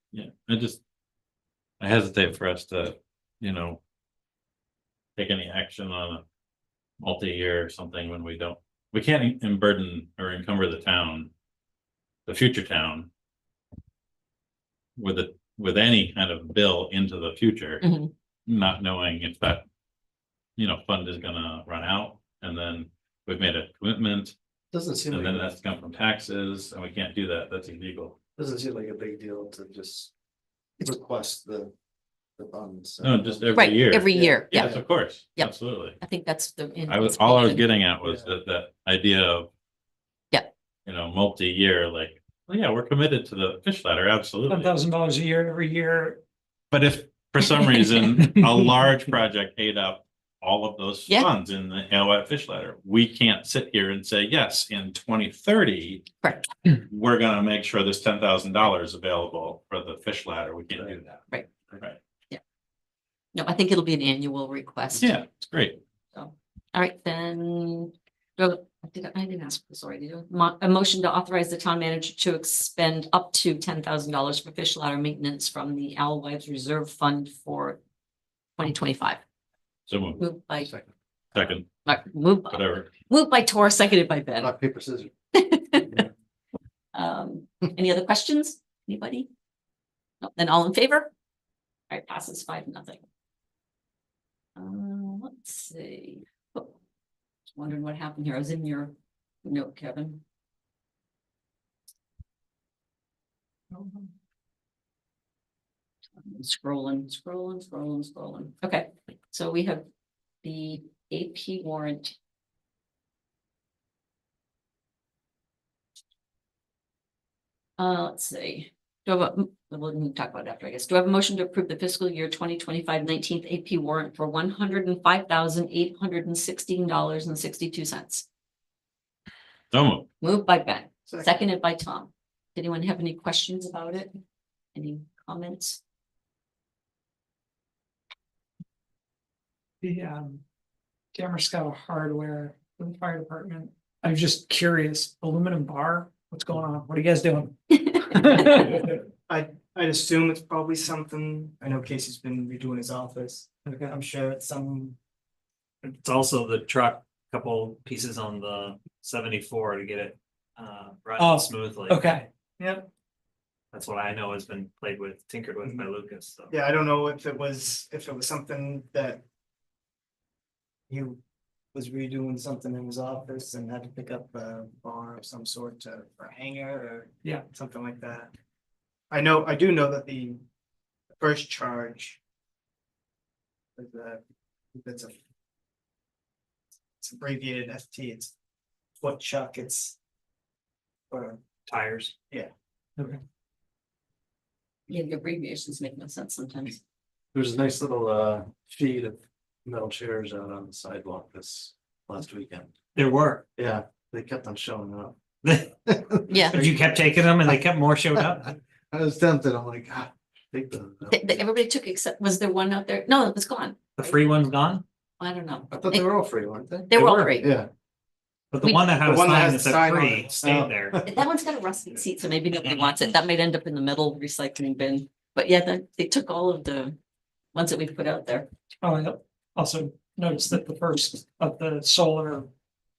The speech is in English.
Yeah, I just. I hesitate for us to, you know. Take any action on a multi-year or something when we don't, we can't em- burden or encumber the town. The future town. With a, with any kind of bill into the future, Mhm. not knowing if that. You know, fund is gonna run out and then we've made a commitment Doesn't seem and like, then it that's come from taxes and we can't do that. That's illegal. doesn't seem like a big deal to just request the, the funds. No, just every Right, year. every yeah. year, yeah, Yes, of course. Yep. Absolutely. I think that's the. I was, all I was anticipation. getting at was that, that idea of. Yeah. You know, multi-year, like, well, yeah, we're committed to the fish ladder, One absolutely. thousand dollars a year every year. But if for some reason, a large project ate up all of those Yeah. funds in the LWAT fish ladder, we can't sit here and say, yes, in twenty thirty. Correct. We're gonna make sure there's ten thousand dollars available for the fish ladder. We can't do that. Right. Right. No, I think it'll be an annual request. Yeah, it's great. All right, then, do- I didn't, I didn't ask for this already. do I? Mo- A motion to authorize the town manager to expend up to ten thousand dollars for fish ladder maintenance from the Owl Wives Reserve Fund for twenty twenty-five. So move, Moved by, Second. second, Mar- moved, by- whatever. moved by Tor, seconded by Ben. Rock, paper, scissors. Um, any other questions? Anybody? No, Then all in favor? All right, passes five, nothing. Um, let's see. Oh, Just Wondering what happened here. I was in your note, Kevin. Um, Scrolling, scrolling, scrolling, scrolling. Okay, so we have the AP warrant. Uh, let's see. Do I have a, we'll we can talk about it after, I guess. Do I have a motion to approve the fiscal year 2025-19th AP warrant for one hundred and five thousand eight hundred and sixteen dollars and sixty-two cents? So move. Moved by Ben, seconded by Tom. Did Anyone have any questions about it? Any comments? The um. Damerscott hardware for the fire department. I'm just curious, aluminum bar, what's going on? What are you guys doing? Okay. I, I'd assume it's probably something, I know Casey's been redoing his office, I'm sure it's some, It's also the truck, couple pieces on the seventy-four to get it uh Oh, running smoothly. Okay, Yep. That's what I know has been played with, tinkered with Mm-hmm. by Lucas, so. yeah, I don't know if it was, if it was something that. He was redoing something in his office and had to pick up a bar of some sort to, or hanger or. Yeah. Something like that. I know, I do know that the first charge. Is a, it's a. It's abbreviated FT, it's foot chuck, it's. Or Tires. Yeah, the abbreviations make no sense sometimes. There's a nice little, uh, feed of metal chairs out on the sidewalk this last weekend. There were. Yeah, they kept on showing up. You Yeah, kept taking them and they kept more showed up. I was tempted, I'm like, God, take them. Th- th- everybody took except, was there one out there? No, it's gone. The free one's gone, I don't know. I thought they were all free, weren't they? They were all free. Yeah, but the We- one that The had a one that sign has that the sign said on free it. Oh. stayed there. That one's got a rusted seat, so maybe nobody wants it. That might end up in the metal recycling bin. But yeah, they, they took all of the ones that we put out there. oh, I also noticed that the first of the solar.